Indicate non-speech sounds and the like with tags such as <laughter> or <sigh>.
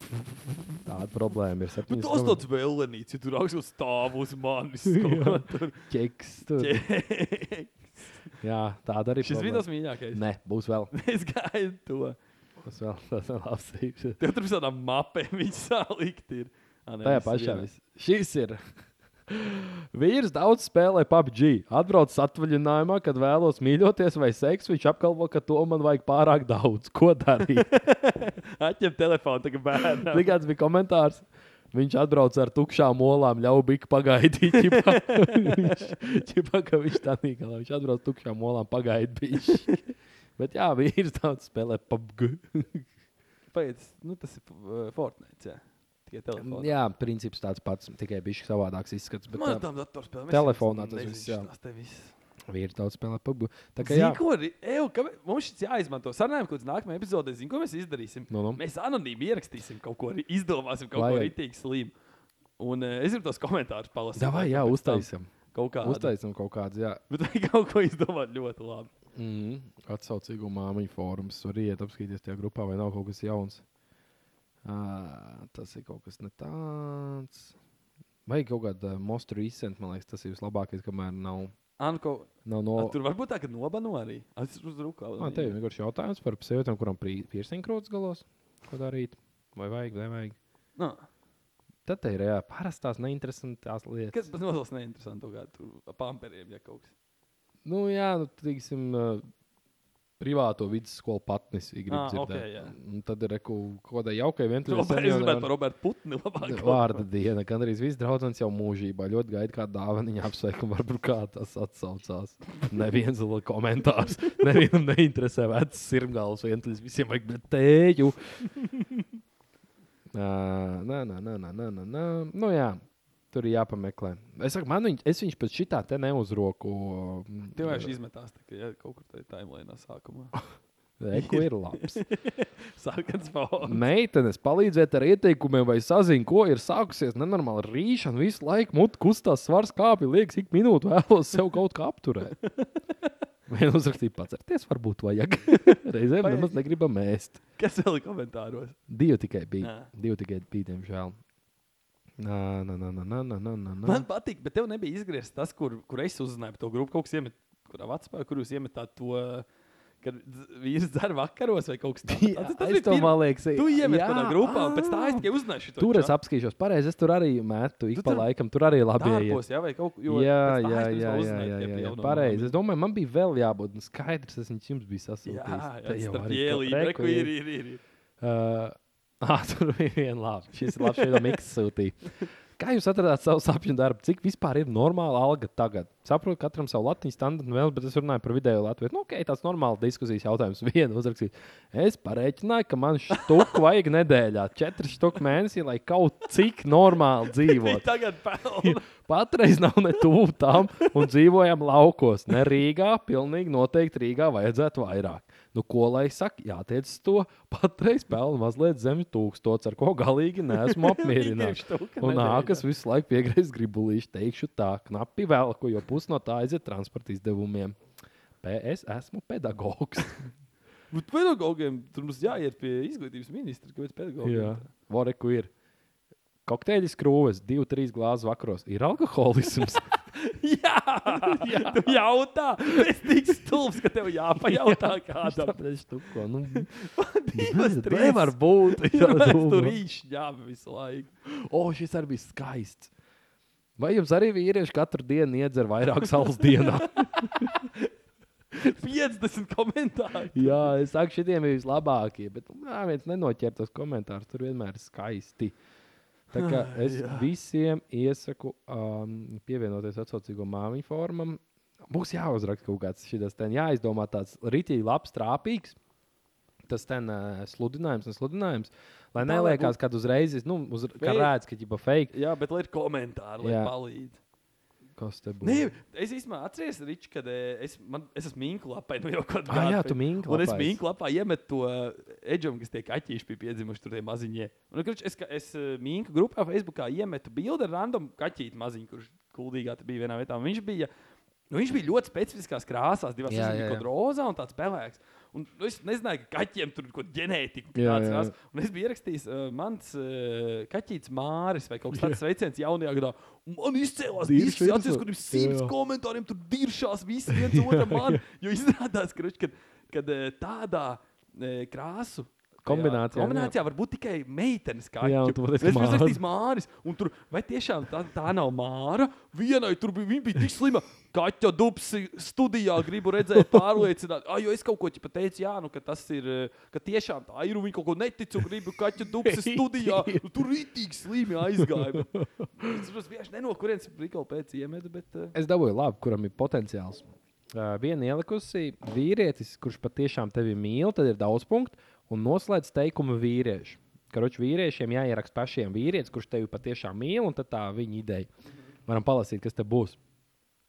Tāda problēma ir. Bet Septiņas tas tāds vēlenīts, ja tu raksti stāv uz <laughs> manis. kaut Jā. kā tur. <laughs> ķeks. Tur. Jā, tāda arī Šis bija problēma. tas mīļākais. Nē, būs vēl. <laughs> Es gāju to. Būs vēl. <laughs> Tas vēl apsīgs. Tev tur visādām <laughs> mapēm viņa sālikti ir. Ā, nē, Tajā viss pašā vienā. viss. Šis ir. <laughs> Vīrs daudz spēlē PUBG. Atbrauc atvaļinājumā, kad vēlos mīļoties vai seksu. Viņš apgalvo, ka to man vajag pārāk daudz. Ko <laughs> darīt? Atņem telefonu, tagad bērnam. Tikāds bija komentārs. Viņš atbrauca ar tukšām olām, ļauj bija pagaidīt. Ķipā, <laughs> viņš, ķipā, ka viņš tā nīkā, viņš atbrauca ar tukšām olām, pagaidīt. <laughs> Bet jā, vīrs daudz spēlē PUBG. Pēc, nu, tas ir uh, Fortnite. Jā. Tikai telefonā. jā, princips tāds pats, tikai bijis savādāks izskats. Bet, Man ir jā, tam datorspēlēm. telefonā tas viss, jā. viss. vīrs daudz spēlē PUBG. Tā kā jā, Zini, ko arī eju, ka mums šis jāizmanto. Sarunājam, kāds nākamajā epizodē, zinu, ko mēs izdarīsim. Nu, nu. Mēs anonīmi ierakstīsim kaut ko, arī izdomāsim kaut ko Vajag. rītīgi slimu. Un uh, es gribu tos komentārus palasīt. davai, jā, Pēc tam uztaisam. Kaut kā Uztaisam kaut kādas, jā, Bet vajag kaut ko izdomāt ļoti labi. mm, atsaucīgu māmiņu fórums. Var iet apskatīties tajā grupā, vai nav kaut kas jauns. Uh, tas ir kaut kas ne tāds. Vai kaut kāda most recent, man liekas, tas ir vislabākais, kamēr nav, Anko, nav o... no. tur varbūt tā, ka nobano arī. Es uzruku. Man te ir vienkārši jautājums par sievietēm, kurām piersingkrots galos. Ko darīt? Vai vajag, vai vajag? No. Tad te ir jā, parastās neinteresantās lietas. Kas tas nozīmē? Neinteresanti, kaut kā tur pamperiem, ja kaut kas. Nu, jā, nu, teiksim, ā, privāto vidusskolu patnis. ir grib Ah, dzirdēt. ok, jā. Un Tad ir kaut kāda jauka Tur jau vientuļa. bija runa par Robertu Putnu. labāk kaut Vārda ko. diena, gan arī viss draugs jau mūžībā. Ļoti gaidu kādu dāvanu, apsveikumu, <laughs> varbūt kā tas atsaucās. Neviens vēl <laughs> komentārs. Nevienam neinteresē vecs sirmgāls, vientuļs visiem vajag bet tēju. Nā, nā, nā, nā, nā, nā, nā, nā. Nu jā, tur ir jāpameklē. Es saku, man viņ, es viņš pēc šitā te neuzroku. mm, Tev jau šī izmetās, tā, ka ja, kaut kur tajā timelīnā <laughs> sākumā. Eko ir <laughs> labs. <laughs> Sarkans fons. Meitenes, palīdziet ar ieteikumiem, vai saziņot, ko ir sākusies nenormāla rīšana. Visu laiku mutē kustās svars kāpj, liekas, ik minūti vēlos sev kaut kā <laughs> apturēt. Vienu uzrakstīju, pacerieties, varbūt vajag. <laughs> Reizēm Vajag. nemaz negribam ēst. Kas vēl ir komentāros? Divi tikai bija. Jā. Divi tikai bija, diemžēl. Nā, nā, nā, nā, nā, nā, nā, nā. Man patīk, bet tev nebija izgriezts tas, kur, kur es uzzināju par to grupu. Kaut kas iemet, kurā Vatspā, kur jūs iemetāt to, kad dz- vīrs dzer vakaros vai kaut kas tāds. Jā, es to, man liekas, Tu iemet jā, kādā grupā, un pēc ā. tā es tikai uzzināju šo Tur es apskatīšos, pareizi. Es tur arī metu, ik Tu pa tur laikam. Tur arī labi iet. apgāju. Jā, vai kaut jā, jā, ko jā, jā, jā, jā, jā. pareizi. Es domāju, man bija vēl jābūt nu, skaidrs, es viņus jums biju sasūtījis. Jā, Te jā, jau starp arī kaut- ielīdu, re, re, ko kur ir, ir, ir. <laughs> ir. Uh, <laughs> ah, tur bija viena laba. Šis ir labs, šeit miks <laughs> sūtīja. Kā jūs atradāt savu sapņu darbu? Cik vispār ir normāla alga tagad? Saprotu, katram savu latviešu standartu vēl, bet es runāju par vidēju latviešu. Nu, ok, tāds normāls diskusijas jautājums. <laughs> Vienu uzrakstīju. Es parēķināju, ka man štuku vajag nedēļā, četri štuku mēnesī, lai kaut cik <laughs> normāli Viņi dzīvotu. tagad pelna. <laughs> Patreiz nav ne tuvu tam, un dzīvojam laukos. Ne Rīgā, pilnīgi noteikti Rīgā vajadzētu vairāk. Nu, ko lai saka, jātiec uz to. Patreiz pelnu mazliet zem tūkstots, ar ko galīgi neesmu apmierināts. štuka Un nedēļā. nākas visu laiku piegriezt gribulīšu, teikšu tā, knapi vēlku, jo pus no tā aiziet transporta izdevumiem. PS esmu pedagogs. Bet pedagogiem tur mums jāiet pie izglītības ministra. Kāpēc Jā, pedagogiem? Voreku ir. Kokteļi skrūves, 2-3 glāzes vakaros. Ir alkoholisms. Jā, <laughs> jā. tu jautā. Es tik stulbs, ka tev jāpajautā <laughs> kādam. Tāpēc štuko. Nu, Divas, trīs. Nevar būt. Tur tur rīši jāba visu laiku. O, šis arī bija skaists. Vai jums arī vīrieši katru dienu iedzer vairāk saules dienā? 50 komentāri. Jā, es saku, šitiem ir vislabākie. Bet nā, viens nenoķer tos komentārus. Tur vienmēr ir skaisti. Tā kā es visiem iesaku um, pievienoties atsaucīgo māmiņu formam. Būs jāuzraksta kaut kāds šis ten, jāizdomā tāds rītīgi labs, trāpīgs. Tas ten uh, sludinājums, un sludinājums, lai Tā, lai neliekās, ka uzreiz, ir, nu, uz, ka Fake. redz, ka ģipa fake. Jā, bet lai ir komentāri, lai Jā. palīdz. Kas te būs? Nē, es īstenībā atceros, Rič, kad eh, es, man, es esmu minklapā nu jau kādu Ah, jā, gadu. tu minklapā Un es esi. minklapā iemetu to eh, edžam, kas tiek attīstīts pie piedzimuši tur tie maziņie. Un, krič, es, ka- es eh, minku grupā Facebookā iemetu bildi ar random kaķīti maziņu, kurš kuldīgā te bija vienā vietā. Un Viņš bija Nu, viņš bija ļoti specifiskās krāsās, divās Jā, pusēs jā, bija jā. kaut kāda rozā un tāds pelēks. Un nu, es nezināju, ka kaķiem tur ir kaut kāda ģenētika. Jā, Jā, jā, jā. jā. Un es biju ierakstījis, uh, mans uh, kaķis Māris vai <laughs> kaut kas tāds sveiciens jaunajā gadā. Un Man izcēlās Diršas īsi, atceros, visur. kur ir simts Jā, jā. komentāriem, tur diršās visi viens otram. Man, jo izrādās, ka kad, kad uh, tādā uh, krāsu. tajā Kombinācijā, jā. kombinācijā var būt tikai meitenes kaķis. Jā, un tu pateici, ka Māris. Es Māris. Un tur, vai tiešām tā, tā nav Māra? Vienai tur bija, viņa bija tik slima. Kaķa dubsi studijā gribu redzēt, pārliecināt. Ah, jo es kaut ko pat teicu, jā, nu, ka tas ir, eh, ka tiešām tā ir. un Viņa kaut ko neticu, gribu kaķa dubsi <laughs> studijā. Nu, Tur rītīgi slimi aizgāja. bet Es saprotu, vienkārši ne no kurienes brīkā pēc iemeta, bet eh, Es dabūju labu, kuram ir potenciāls. Uh, Viena ielikusi vīrietis, kurš patiešām tevi mīl, tad ir daudz punktu un noslēdz teikumu vīrieši. Karoči vīriešiem jāieraksta pašiem vīrietis, kurš tevi patiešām mīl, un tad tā viņa ideja. Varam palasīt, kas te būs.